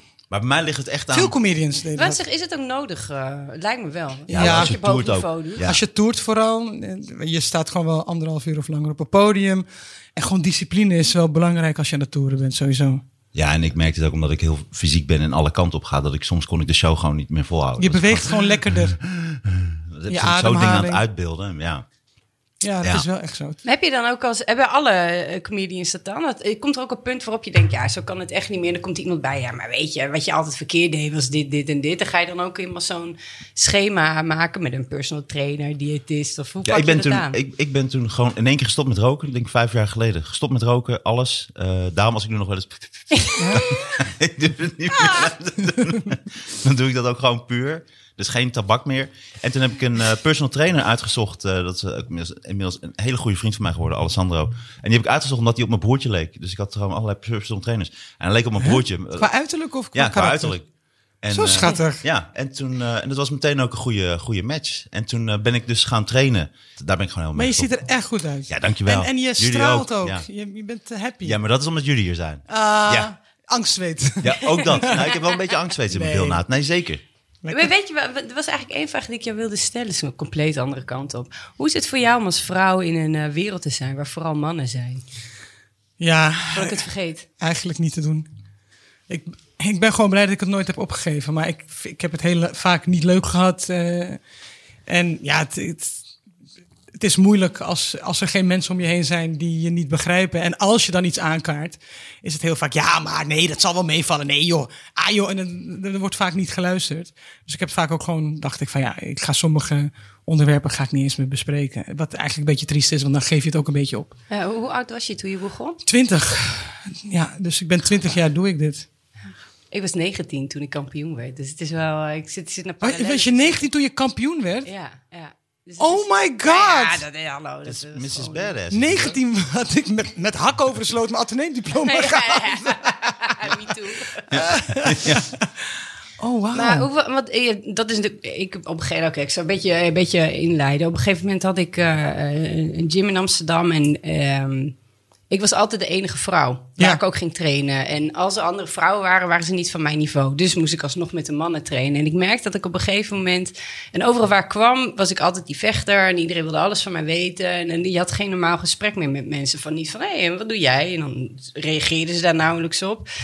Maar bij mij ligt het echt aan... veel comedians deden Wat dat. zeg, is het ook nodig? eh? Het lijkt me wel. Ja, als als je toert boven ook. niveau doet. Ja. Als je toert vooral, eh, je staat gewoon wel anderhalf uur of langer op een podium. En gewoon discipline is wel belangrijk als je aan het toeren bent, sowieso. Ja, en ik merkte het ook omdat ik heel fysiek ben en alle kanten op ga, dat ik soms kon ik de show gewoon niet meer volhouden. Je Dat- beweegt gewoon lekkerder. dat je ik soms zo dingen aan het ademhaling. uitbeelden. Ja. Ja, dat Ja. is wel echt zo. Maar Heb je dan ook als hebben alle eh, comedians dat dan? Dat, eh, komt er ook een punt waarop je denkt, ja, zo kan het echt niet meer. En dan komt iemand bij, ja, maar weet je, wat je altijd verkeerd deed was dit, dit en dit. Dan ga je dan ook helemaal zo'n schema maken met een personal trainer, diëtist of hoe Ja, pak ik ben, je dat toen, aan? ik, ik ben toen gewoon in één keer gestopt met roken. Ik denk vijf jaar geleden. Gestopt met roken, alles. Eh, daarom als ik nu nog wel eens... ik durf het niet meer te doen. Dan doe ik dat ook gewoon puur. Dus geen tabak meer. En toen heb ik een eh, personal trainer uitgezocht. eh, dat is eh, ook inmiddels, inmiddels een hele goede vriend van mij geworden, Alessandro. En die heb ik uitgezocht omdat hij op mijn broertje leek. Dus ik had gewoon allerlei personal trainers. En hij leek op mijn broertje. Qua uiterlijk of qua ja, qua karakter? uiterlijk. En, Zo eh, schattig. ja, en, toen, eh, en dat was meteen ook een goede, goede match. En toen eh, ben ik dus gaan trainen. Daar ben ik gewoon helemaal Maar mee je gestopt. ziet er echt goed uit. Ja, dankjewel. En, en je Jullie straalt ook, ook. ja. Je, je bent eh, happy. Ja, maar dat is omdat jullie hier zijn. Ah, Ja. Angstzweet. Ja, ook dat. Nou, ik heb wel een beetje angst in mijn Nee. heel naad. Nee, zeker. Maar weet je, wat- er was eigenlijk één vraag die ik jou wilde stellen. is een compleet andere kant op. Hoe is het voor jou om als vrouw in een eh, wereld te zijn waar vooral mannen zijn? Ja, Voordat ik het vergeet. eigenlijk niet te doen. Ik, ik ben gewoon blij dat ik het nooit heb opgegeven. Maar ik, ik heb het heel le- vaak niet leuk gehad. eh, en ja, het, het, het is moeilijk als, als er geen mensen om je heen zijn die je niet begrijpen. En als je dan iets aankaart, is het heel vaak... Ja, maar nee, dat zal wel meevallen. Nee joh, ah joh. En dan- er wordt vaak niet geluisterd. Dus ik heb vaak ook gewoon, dacht ik van ja, ik ga sommige onderwerpen ga ik niet eens meer bespreken. Wat eigenlijk een beetje triest is, want dan geef je het ook een beetje op. Eh, hoe, hoe oud was je toen je begon? 20. Ja, dus ik ben 20 jaar doe ik dit. Ik was 19 toen ik kampioen werd. Dus het is wel, eh, ik zit, zit naar Oh, parallellen. was je 19 toen je kampioen werd? Ja, ja. Dus het Oh is- my Ja, god! dat, ja, hallo. Dat, Dat is is Mrs. gewoon- Badass. 19 had ik met, met hak over de sloot mijn ateneemdiploma Ja, gehaald. ja, ja. Me too. Oh, wauw. Maar hoeveel, want, eh, dat is de, ik op een gegeven moment, oké, ik zou een beetje, een beetje inleiden. Op een gegeven moment had ik eh, een een gym in Amsterdam en ehm, ik was altijd de enige vrouw waar Ja. ik ook ging trainen. En als er andere vrouwen waren, waren ze niet van mijn niveau. Dus moest ik alsnog met de mannen trainen. En ik merkte dat ik op een gegeven moment, en overal waar ik kwam, was ik altijd die vechter en iedereen wilde alles van mij weten. En, en je had geen normaal gesprek meer met mensen van niet van, hé, en wat doe jij? En dan reageerden ze daar nauwelijks op.